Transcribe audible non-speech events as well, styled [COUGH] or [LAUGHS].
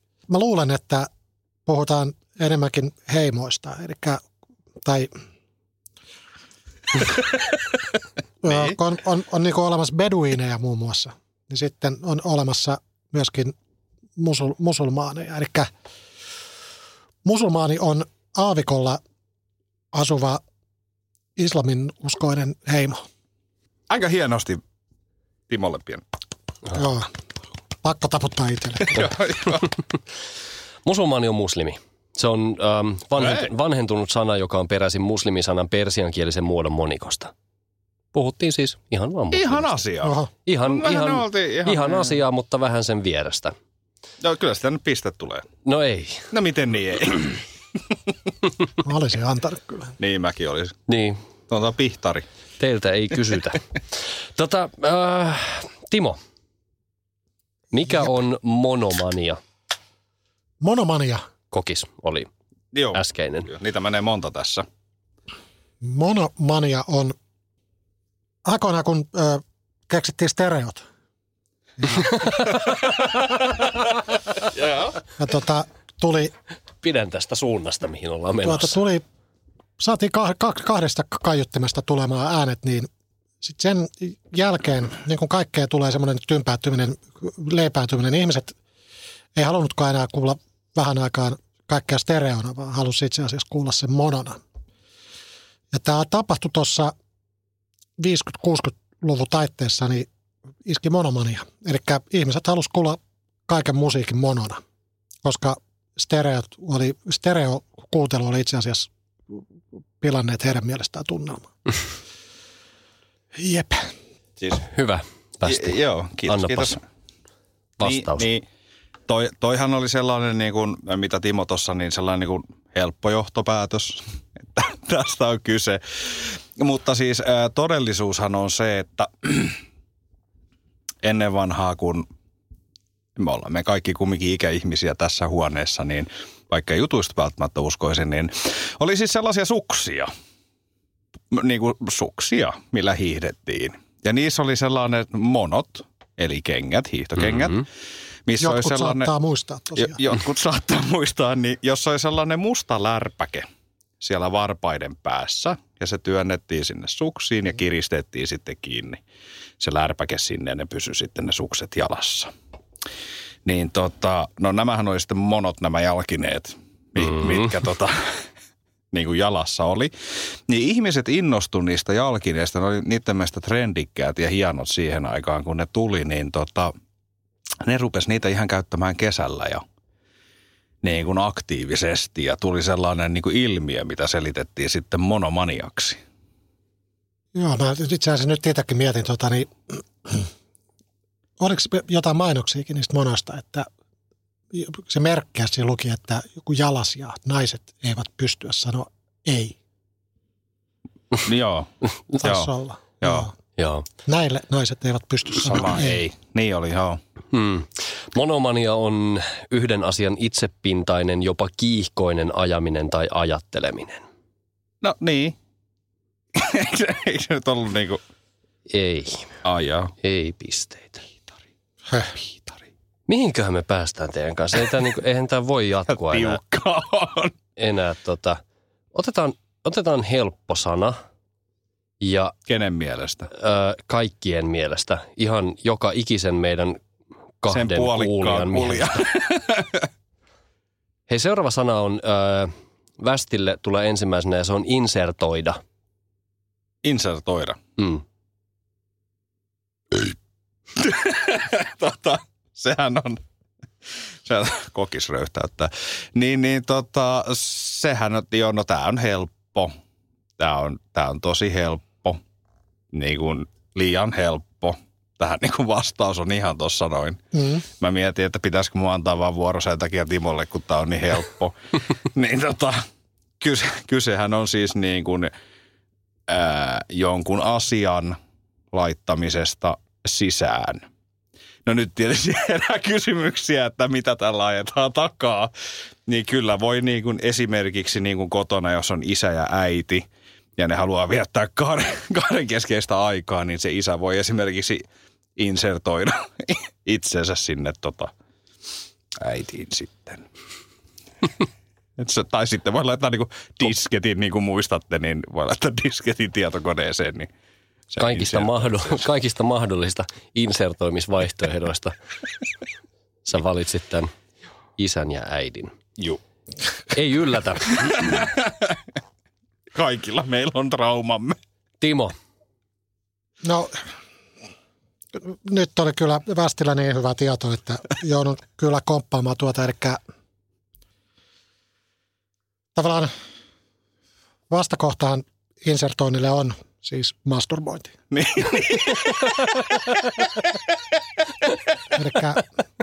mä luulen, että puhutaan enemmänkin heimoista, eli [LAUGHS] tai Ö, kun on, on, on niin olemassa beduineja muun muassa, niin sitten on olemassa myöskin musul, musulmaaneja. Eli musulmaani on aavikolla asuva islamin uskoinen heimo. Aika hienosti Timolle [LAUGHS] pieni. Joo. Pakko taputtaa itselle. Musulmaani on muslimi. Se on ähm, vanhent- Hei. vanhentunut sana, joka on peräisin muslimisanan persiankielisen muodon monikosta. Puhuttiin siis ihan vaan muslimista. Ihan asia. Oho. Ihan, Vähän ihan, ne oltiin ihan- ihan asiaa, mutta vähän sen vierestä. No, kyllä sitä nyt piste tulee. No ei. No miten niin ei? [CLEARS THROAT] Mä olisin antanut kyllä. niin mäkin olisin. Niin, Tuota pihtari. teiltä ei [LAUGHS] kysytä. tota, äh, Timo, mikä on monomania? Monomania. Kokis oli Joo. äskeinen. Niitä menee monta tässä. Monomania on aikoinaan, kun ö, keksittiin stereot. Joo. Ja tota, tuli, Pidän tästä suunnasta, mihin ollaan tuota, menossa. tuli, saatiin kah, kah, kahdesta kaiuttimesta tulemaan äänet, niin sitten sen jälkeen, niin kun kaikkea tulee semmoinen tympääntyminen, leipääntyminen, niin ihmiset ei halunnutkaan enää kuulla vähän aikaan kaikkea stereona, vaan halusi itse asiassa kuulla sen monona. Ja tämä tapahtui tuossa 50-60-luvun taitteessa, niin iski monomania. Eli ihmiset halusi kuulla kaiken musiikin monona, koska stereo oli, stereokuuntelu oli itse asiassa pilanneet heidän mielestään tunnelmaa. [LAUGHS] Jep. Siis, Hyvä. Tästä. j- joo, kiitos. Annapas kiitos. vastaus. Niin, niin, toi, toihan oli sellainen, niin kuin, mitä Timo tuossa, niin sellainen niin kuin helppo johtopäätös, [LAUGHS] että tästä on kyse. Mutta siis ää, todellisuushan on se, että [CLEARS THROAT] ennen vanhaa, kun me ollaan me kaikki kumminkin ikäihmisiä tässä huoneessa, niin vaikka ei jutuista välttämättä uskoisin, niin oli siis sellaisia suksia, m- niin kuin suksia, millä hiihdettiin. Ja niissä oli sellainen monot, eli kengät, hiihtokengät, mm-hmm. missä Jotkut oli sellainen... saattaa muistaa tosiaan. Jo- jotkut saattaa muistaa, niin jos oli sellainen musta lärpäke siellä varpaiden päässä ja se työnnettiin sinne suksiin ja kiristettiin sitten kiinni. Se lärpäke sinne ja ne pysyi sitten ne sukset jalassa. Niin tota, no nämähän oli sitten monot nämä jalkineet, mi- Mm. mm. mitkä tota, [LAUGHS] niin kuin jalassa oli. Niin ihmiset innostui niistä jalkineista, ne oli niiden mielestä trendikkäät ja hienot siihen aikaan, kun ne tuli, niin tota, ne rupes niitä ihan käyttämään kesällä ja niin kuin aktiivisesti ja tuli sellainen niin kuin ilmiö, mitä selitettiin sitten monomaniaksi. Joo, mä itse asiassa nyt itsekin mietin, tota, niin, oliko jotain mainoksiakin niistä monosta, että se merkki siinä luki, että joku jalas ja naiset eivät pystyä sanoa ei, Niin Joo, taisi Joo. olla. Joo. Joo. Näille naiset eivät pysty sama sanomaan ei. ei. Niin oli, joo. Hmm. Monomania on yhden asian itsepintainen, jopa kiihkoinen ajaminen tai ajatteleminen. No niin. eikö, se- eikö se nyt ollut niinku... Ei, Ai joo. ei pisteitä. Höh. Mihinköhän me päästään teidän kanssa? Ei tää, niinku, eihän tämä [LAUGHS] voi jatkua enää. Tiukkaa on. enää tota. otetaan, otetaan helppo sana ja Kenen mielestä? ö, kaikkien mielestä, ihan joka ikisen meidän kahden Sen kuulijan puolikkaan mielestä. kulja. Hei, seuraava sana on, ö, västille tulee ensimmäisenä ja se on insertoida. Insertoida. Mm. tota, sehän on... Sehän kokis röyhtäyttää. Niin, niin tota, sehän on, joo, no tää on helppo. Tää on, tää on tosi helppo. Niin kuin liian helppo. Tähän niin kuin vastaus on ihan tossa noin. Mm. Mä mietin, että pitäisikö mua antaa vaan vuoro sen takia Timolle, kun tää on niin helppo. niin tota, kyse, kysehän on siis niin kuin ää, jonkun asian laittamisesta sisään. No nyt tietysti [LAUGHS] herää kysymyksiä, että mitä tällä ajetaan takaa. Niin kyllä voi niin kuin esimerkiksi niin kuin kotona, jos on isä ja äiti ja ne haluaa viettää kahden, [LAUGHS] kahden keskeistä aikaa, niin se isä voi esimerkiksi insertoida [LAUGHS] itsensä sinne tota, äitiin sitten. Et se, tai sitten voi laittaa niinku disketin, niin kuin muistatte, niin voi laittaa disketin tietokoneeseen. Niin se Kaikista, insert- mahdoll- [LAUGHS] kaikista mahdollisista insertoimisvaihtoehdoista sä valitsit tämän isän ja äidin. Juu. Ei yllätä. Kaikilla meillä on traumamme. Timo, No, nyt oli kyllä Västilä niin hyvä tieto, että joudun kyllä komppaamaan tuota. Eli tavallaan vastakohtahan insertoinnille on siis masturbointi. Niin. Eli